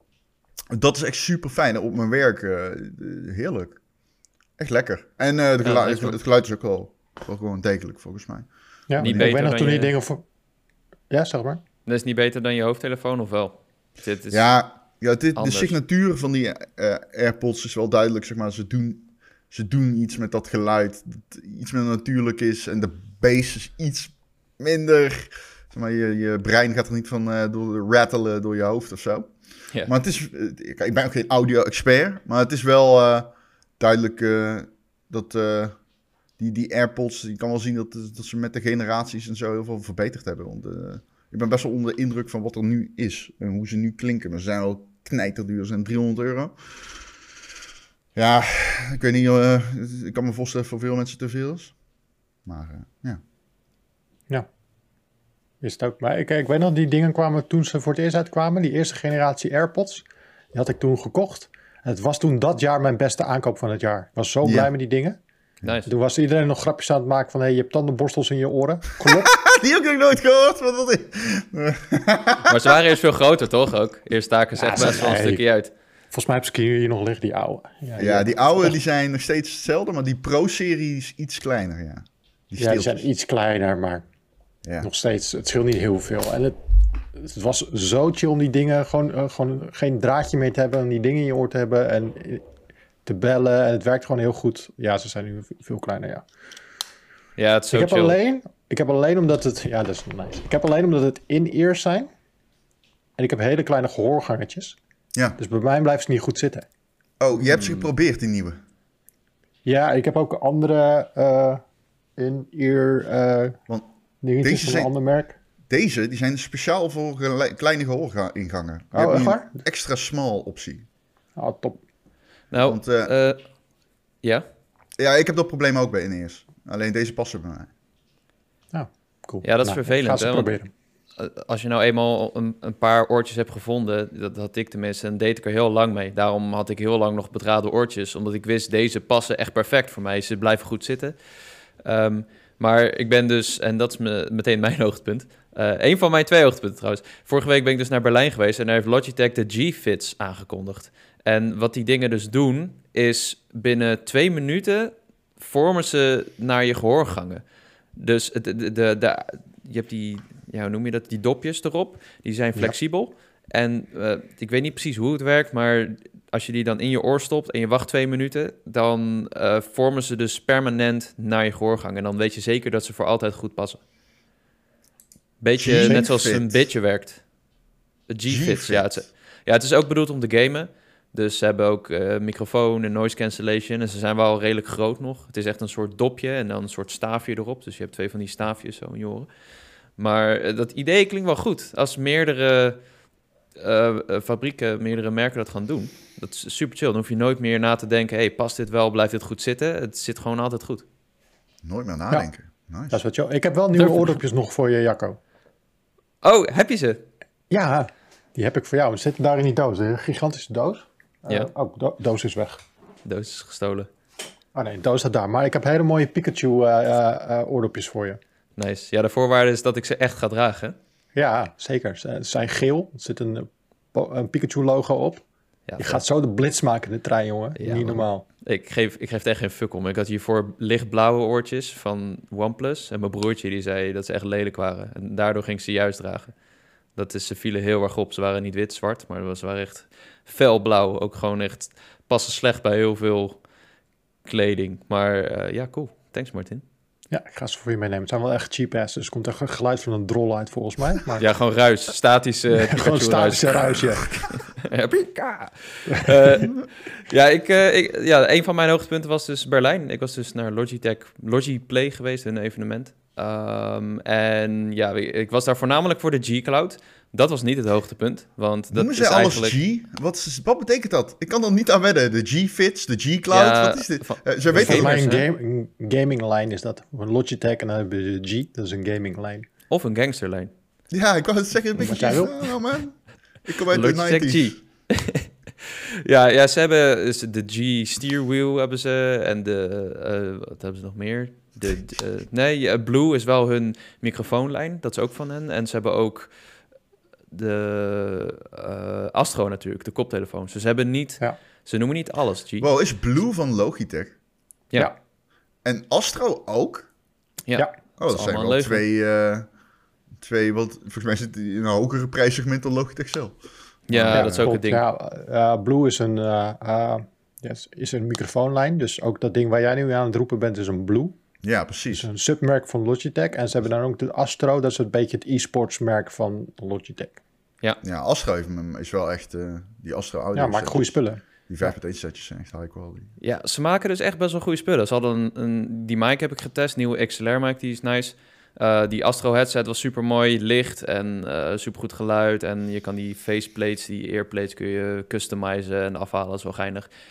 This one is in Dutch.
dat is echt super fijn. Op mijn werk, eh, heerlijk. Echt lekker. En eh, de geluid, het geluid is ook wel, wel gewoon degelijk, volgens mij. Ja, Niet ik beter weet nog dan toen die je- dingen voor... Ja, zeg maar. Dat is niet beter dan je hoofdtelefoon, of wel? Dit is... Ja, ja dit, de signatuur van die eh, AirPods is wel duidelijk, zeg maar. Ze doen, ze doen iets met dat geluid, dat iets minder natuurlijk is. En de bass is iets minder... Zeg maar, je, je brein gaat er niet van eh, door rattelen door je hoofd of zo. Maar het is... eh, Ik, ik ben ook geen audio-expert, maar het is wel eh, duidelijk eh, dat... eh, die, die AirPods, je kan wel zien dat, dat ze met de generaties en zo heel veel verbeterd hebben. Want eh, ik ben best wel onder de indruk van wat er nu is en hoe ze nu klinken. Maar ze zijn al knijterduur, ze zijn 300 euro. Ja, ik weet niet, eh, ik kan me voorstellen voor veel mensen te veel is. Maar eh, ja. Ja. Is het ook. Maar ik, ik weet nog, die dingen kwamen toen ze voor het eerst uitkwamen. Die eerste generatie AirPods. Die had ik toen gekocht. Het was toen dat jaar mijn beste aankoop van het jaar. Ik was zo Ja. blij met die dingen. Nice. Toen was iedereen nog grapjes aan het maken van... Hey, je hebt tandenborstels in je oren. Klopt. Die heb ik nog nooit gehoord. Wat dat is. Maar ze waren eerst veel groter, toch? Ook. Eerst staken ze Ja, echt best wel een nee. stukje uit. Volgens mij heb ik hier nog liggen, die oude. Ja, die oude die zijn nog steeds hetzelfde, maar die Pro-serie is iets kleiner, ja. Die Ja, die zijn iets kleiner, maar Ja. nog steeds. Het scheelt niet heel veel. En het, het was zo chill om die dingen gewoon, eh, gewoon geen draadje meer te hebben. En die dingen in je oor te hebben en eh, te bellen. En het werkt gewoon heel goed. Ja, ze zijn nu veel kleiner, ja. Ja, het is zo ik heb chill. alleen, ik heb alleen omdat het, ja, dat is nice. Ik heb alleen omdat het in-ears zijn. En ik heb hele kleine gehoorgangetjes. ja. Dus bij mij blijft ze niet goed zitten. Oh, je hebt ze geprobeerd, die nieuwe. Ja, ik heb ook andere eh in-ear eh Want deze van zijn- een ander merk. Deze, die zijn speciaal voor kleine gehooringangen. Je Oh, hebt echt nu waar? een extra small optie. Oh, top. Nou, Want, eh, eh, ja? Ja, ik heb dat probleem ook bij Ineos. Alleen deze passen bij mij. Ja, cool. Ja, dat is Nou, vervelend, Ga ze hè, proberen. Eh, als je nou eenmaal een, een paar oortjes hebt gevonden, dat had ik tenminste, en deed ik er heel lang mee. Daarom had ik heel lang nog bedraden oortjes, omdat ik wist, deze passen echt perfect voor mij. Ze blijven goed zitten. Ehm, maar ik ben dus, en dat is me, meteen mijn hoogtepunt, eh een van mijn twee hoogtepunten trouwens. Vorige week ben ik dus naar Berlijn geweest en daar heeft Logitech de G-Fits aangekondigd. En wat die dingen dus doen, is binnen twee minuten vormen ze naar je gehoorgangen. Dus het- de, de, de, je hebt die, ja, hoe noem je dat, die dopjes erop, die zijn Ja. flexibel. En eh, ik weet niet precies hoe het werkt, maar als je die dan in je oor stopt en je wacht twee minuten, dan eh, vormen ze dus permanent naar je gehoorgang. En dan weet je zeker dat ze voor altijd goed passen. Beetje G-Fit. net zoals een bitje werkt. G-Fit, G-Fit. ja. Het, is- ja. Het is ook bedoeld om te gamen. Dus ze hebben ook eh, microfoon en noise cancellation. En ze zijn wel redelijk groot nog. Het is echt een soort dopje en dan een soort staafje erop. Dus je hebt twee van die staafjes zo in je oren. Maar eh, dat idee klinkt wel goed. Als meerdere fabrieken, meerdere merken dat gaan doen. Dat is super chill. Dan hoef je nooit meer na te denken... hey, past dit wel? Blijft dit goed zitten? Het zit gewoon altijd goed. Nooit meer nadenken. Nice. Dat is wat joh. Ik heb wel nieuwe oordopjes nog voor je, Jacco. Oh, heb je ze? Ja, die heb ik voor jou. Ze zitten daar in die doos. Een gigantische doos. Eh, Ja. oh, do- doos is weg. De doos is gestolen. Oh nee, de doos staat daar. Maar ik heb hele mooie Pikachu eh, eh, eh, oordopjes voor je. Nice. Ja, de voorwaarde is dat ik ze echt ga dragen. Ja, zeker. Ze zijn geel. Er zit een, een Pikachu-logo op. Ja, Je gaat zo de blitz maken in de trein, jongen. Ja, Niet normaal. Ik geef, ik geef echt geen fuck om. Ik had hiervoor lichtblauwe oortjes van OnePlus. En mijn broertje die zei dat ze echt lelijk waren. En daardoor ging ik ze juist dragen. Dat is, ze vielen heel erg op. Ze waren niet wit-zwart, maar ze waren echt felblauw. Ook gewoon echt passen slecht bij heel veel kleding. Maar eh, ja, cool. Thanks Martin. Ja, ik ga ze voor je meenemen. Het zijn wel echt cheap ass. Dus er komt echt een geluid van een drol uit, volgens mij. Maar Ja, gewoon ruis. Statische Pikachu gewoon statische ruis. ja. Ja. Eh, ja, ik, eh, ik, ja, een van mijn hoogtepunten was dus Berlijn. Ik was dus naar Logitech, Logiplay geweest, een evenement. Ehm, en ja, ik was daar voornamelijk voor de G-Cloud. Dat was niet het hoogtepunt, want dat Noemen is ze alles eigenlijk... G? Wat, is, wat betekent dat? Ik kan er niet aan wedden. De G-Fits, de G-Cloud, Ja, wat is dit? van- Eh, ze weten gamers, een, hè? game, een gaming lijn is dat. Een Logitech en dan de G. Dat is een gaming lijn. Of een gangsterlijn. Ja, ik wou het zeggen. Een beetje oh, man. Ik kom uit de Logitech 90s. G. ja, ja, ze hebben dus de G Steerwheel hebben ze en de, eh, wat hebben ze nog meer? De, eh, nee, Blue is wel hun microfoonlijn, dat is ook van hen. En ze hebben ook de eh, Astro natuurlijk, de koptelefoons. Dus ze hebben niet, Ja. ze noemen niet alles G. Wow, is Blue van Logitech? Ja. Ja. En Astro ook? Ja. Ja. Oh, dat zijn allemaal wel leuk. twee, eh, twee, wat volgens mij zit die in een hogere prijssegment dan Logitech zelf. Ja, Ja, dat is ook klopt. het ding. Ja, eh, Blue is een, eh, eh, yes, is een microfoonlijn. Dus ook dat ding waar jij nu aan het roepen bent is een Blue. Ja, Het precies. is een submerk van Logitech. En ze hebben dan ook de Astro. Dat is een beetje het e-sports merk van Logitech. Ja, Astro heeft me- is wel echt, eh, die Astro audio Ja, maakt goede spullen. Die 5.1 setjes zijn echt high quality. Ja, ze maken dus echt best wel goede spullen. Ze hadden een, een, die mic heb ik getest, nieuwe XLR mic, die is nice. Eh, die Astro headset was super mooi, licht en eh super goed geluid. En je kan die faceplates, die earplates kun je customizen en afhalen, dat is wel geinig.